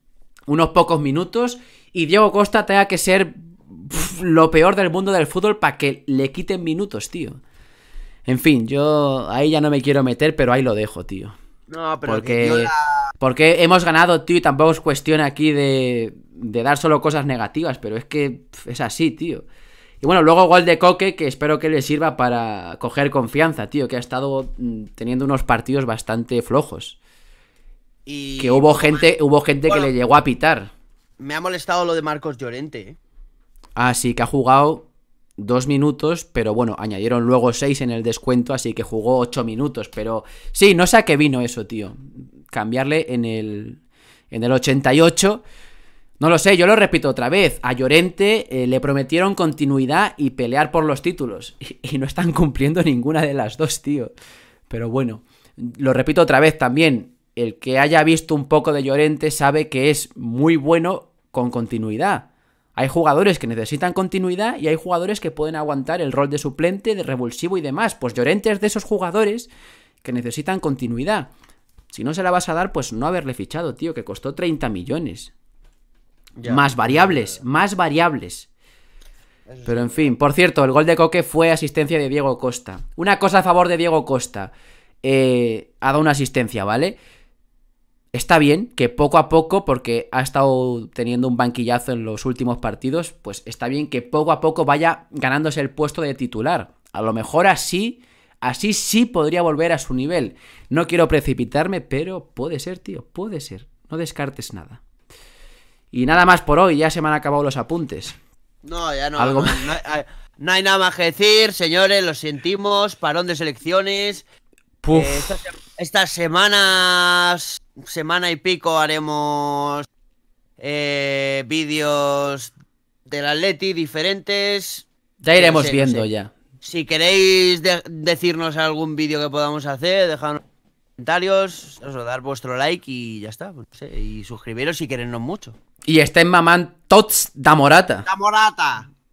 unos pocos minutos y Diego Costa tenga que ser lo peor del mundo del fútbol para que le quiten minutos, tío. En fin, yo ahí ya no me quiero meter, pero ahí lo dejo, tío. No, pero porque, porque hemos ganado, tío, y tampoco es cuestión aquí de, de dar solo cosas negativas, pero es que es así, tío. Y bueno, luego gol de Coque, que espero que le sirva para coger confianza, tío, que ha estado mm, teniendo unos partidos bastante flojos. Y que hubo gente, hubo gente que le llegó a pitar. Me ha molestado lo de Marcos Llorente. ¿eh? Ah, sí, que ha jugado dos minutos, pero bueno, añadieron luego seis en el descuento, así que jugó ocho minutos. Pero sí, no sé a qué vino eso, tío. Cambiarle en el, en el 88. No lo sé, yo lo repito otra vez. A Llorente eh, le prometieron continuidad y pelear por los títulos. Y, y, no están cumpliendo ninguna de las dos, tío. Pero bueno, lo repito otra vez también. El que haya visto un poco de Llorente sabe que es muy bueno con continuidad. Hay jugadores que necesitan continuidad y hay jugadores que pueden aguantar el rol de suplente, de revulsivo y demás. Pues Llorente es de esos jugadores que necesitan continuidad. Si no se la vas a dar, pues no haberle fichado, tío, que costó 30 millones. Ya, más variables, ya. más variables. Pero en fin, por cierto, el gol de Coque fue asistencia de Diego Costa. Una cosa a favor de Diego Costa. Eh, ha dado una asistencia, ¿vale? Está bien que poco a poco, porque ha estado teniendo un banquillazo en los últimos partidos, pues está bien que poco a poco vaya ganándose el puesto de titular. A lo mejor así, así sí podría volver a su nivel. No quiero precipitarme, pero puede ser, tío, puede ser. No descartes nada. Y nada más por hoy, ya se me han acabado los apuntes. No, ya no. ¿Algo? No, no, hay, no, hay, nada más que decir, señores, lo sentimos. Parón de selecciones. Eh, estas, estas, semanas, semana y pico, haremos eh, vídeos del Atleti diferentes. Ya iremos no sé, viendo no sé. ya. Si queréis de decirnos algún vídeo que podamos hacer, dejadnos comentarios, eso, dar vuestro like y ya está. No sé, y suscribiros si queréis mucho. Y estén mamán tots da morata. Da morata.